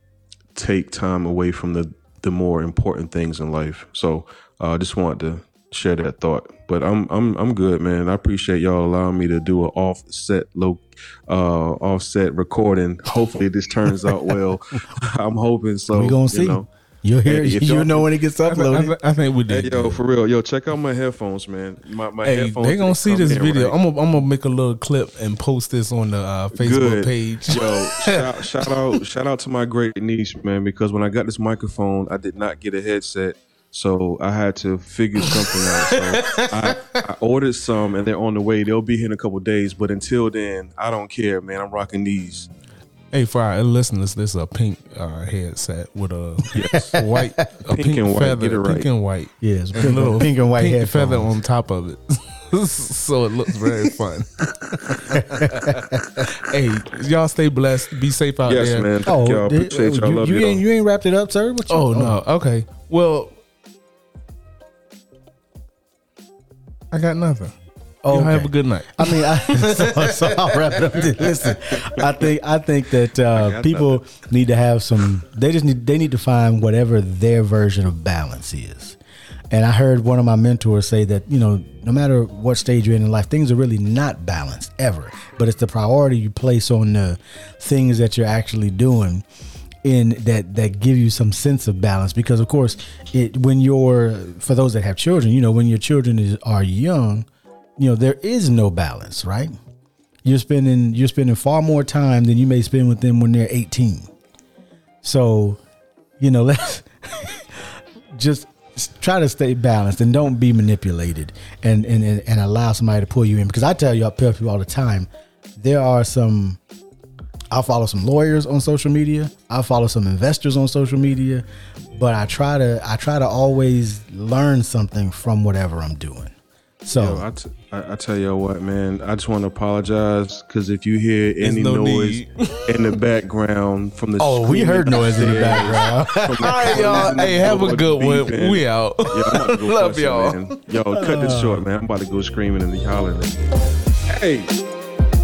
take time away from the the more important things in life. So uh, i just wanted to share that thought but i'm i'm i'm good man i appreciate y'all allowing me to do an offset low uh offset recording hopefully this turns out well i'm hoping so we gonna you see. know. You'll hear. Hey, You'll know when it gets I, I, uploaded. I think we Hey, did. yo, for real, yo, check out my headphones, man. My, my Hey, headphones. they gonna see this video. right. I'm gonna I'm gonna make a little clip and post this on the uh, Facebook Good. page. Yo, shout, shout out, shout out to my great niece, man. Because when I got this microphone, I did not get a headset, So I had to figure something out. So I, I ordered some, and they're on the way. They'll be here in a couple days. But until then, I don't care, man. I'm rocking these. Hey, for our listeners, this is a pink uh, headset with a white, a pink, Pink and white, feather, get it right. pink and white, Yes, and pink, little pink and white pink headphones. feather on top of it, so it looks very fun. hey, y'all stay blessed. Be safe out Yes, there. Yes, man. Thank y'all. did- Appreciate y'all. Oh, you, Love you y'all. ain't you ain't wrapped it up, sir. What you- Oh no. Okay. Well, I got nothing. Oh, Y'all have a good night. I mean, I, so, so I'll wrap it up. Listen, I think I think that uh, got people need to have some. They just need they need to find whatever their version of balance is. And I heard one of my mentors say that you know, no matter what stage you're in in life, things are really not balanced ever. But it's the priority you place on the things that you're actually doing in that that give you some sense of balance. Because of course it when you're for those that have children you know when your children is are young you know there is no balance right? You're spending you're spending far more time than you may spend with them when they're 18 so you know let's just try to stay balanced and don't be manipulated and and and, allow somebody to pull you in. Because i tell you i tell people all the time there are some I'll follow some lawyers on social media. I'll follow some investors on social media, but I try to I try to always learn something from whatever I'm doing. So Yo, I, t- I, I tell you what, man. I just want to apologize because if you hear any no noise need. in the background from the oh, we heard noise in the background. from the All right, y'all. Hey, have a good one. beeping. We out. Yeah, I'm about to go Love y'all. Man. Yo, cut this short, man. I'm about to go screaming and hollering. Hey,